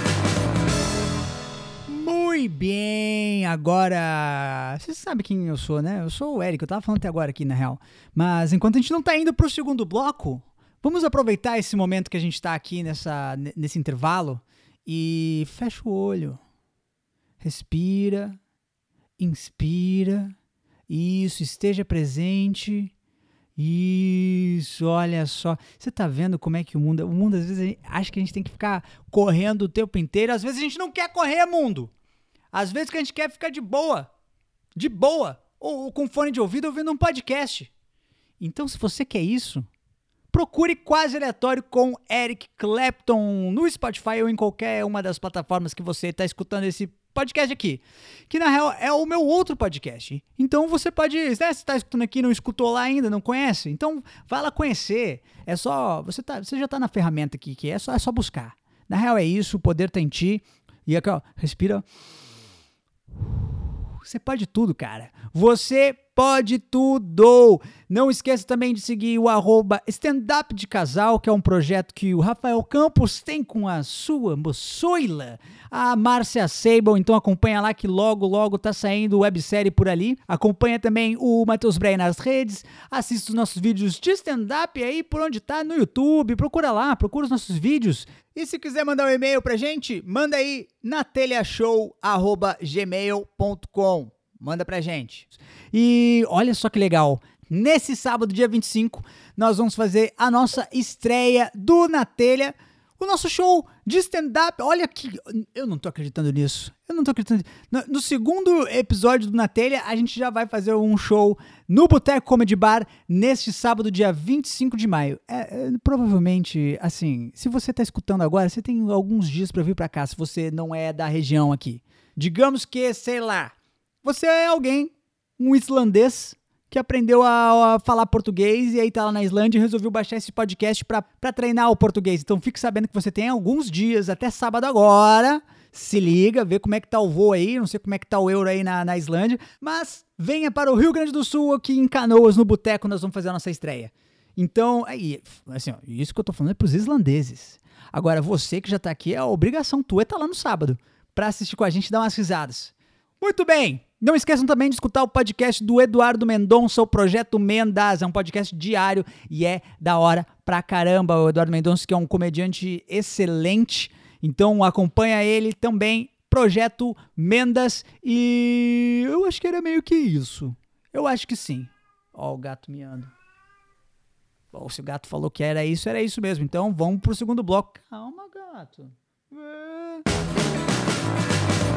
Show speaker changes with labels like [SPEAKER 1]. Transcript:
[SPEAKER 1] Muito bem, agora. Você sabe quem eu sou, né? Eu sou o Eric, eu tava falando até agora aqui, na real. Mas enquanto a gente não tá indo pro segundo bloco, vamos aproveitar esse momento que a gente tá aqui nessa, ne- nesse intervalo e fecha o olho. Respira, inspira. Isso, esteja presente. Isso, olha só. Você tá vendo como é que o mundo. O mundo, às vezes, a gente- acha que a gente tem que ficar correndo o tempo inteiro. Às vezes a gente não quer correr, mundo. Às vezes que a gente quer é ficar de boa. De boa. Ou, ou com fone de ouvido ouvindo um podcast. Então, se você quer isso, procure quase aleatório com Eric Clapton no Spotify ou em qualquer uma das plataformas que você está escutando esse podcast aqui que na real é o meu outro podcast. Então você pode, né, você tá escutando aqui, não escutou lá ainda, não conhece? Então vai lá conhecer. É só, você tá, você já tá na ferramenta aqui que é só é só buscar. Na real é isso, o poder tá em ti. E aqui, ó, respira. Você pode tudo, cara. Você Pode Tudo. Não esqueça também de seguir o arroba Stand Up de Casal, que é um projeto que o Rafael Campos tem com a sua moçoila, a Márcia Seibel. Então acompanha lá que logo, logo tá saindo websérie por ali. Acompanha também o Matheus Breia nas redes. Assista os nossos vídeos de stand-up aí por onde tá no YouTube. Procura lá, procura os nossos vídeos. E se quiser mandar um e-mail pra gente, manda aí na telhashow.gmail.com. Manda pra gente. E olha só que legal. Nesse sábado, dia 25, nós vamos fazer a nossa estreia do Na Telha, o nosso show de stand-up. Olha que. Eu não tô acreditando nisso. Eu não tô acreditando. No, no segundo episódio do Na Telha, a gente já vai fazer um show no Boteco Comedy Bar neste sábado, dia 25 de maio. É, é, provavelmente, assim, se você tá escutando agora, você tem alguns dias para vir para cá, se você não é da região aqui. Digamos que, sei lá, você é alguém, um islandês, que aprendeu a, a falar português e aí tá lá na Islândia e resolveu baixar esse podcast pra, pra treinar o português. Então fique sabendo que você tem alguns dias, até sábado agora. Se liga, vê como é que tá o voo aí, não sei como é que tá o euro aí na, na Islândia, mas venha para o Rio Grande do Sul, aqui em Canoas, no Boteco, nós vamos fazer a nossa estreia. Então, aí, assim, ó, isso que eu tô falando é pros islandeses. Agora, você que já tá aqui, a obrigação tua é tá lá no sábado, pra assistir com a gente e dar umas risadas. Muito bem! Não esqueçam também de escutar o podcast do Eduardo Mendonça, o Projeto Mendas. É um podcast diário e é da hora pra caramba. O Eduardo Mendonça, que é um comediante excelente. Então acompanha ele também, Projeto Mendas. E eu acho que era meio que isso. Eu acho que sim. Ó, o gato miando. Bom, se o gato falou que era isso, era isso mesmo. Então vamos pro segundo bloco. Calma, gato.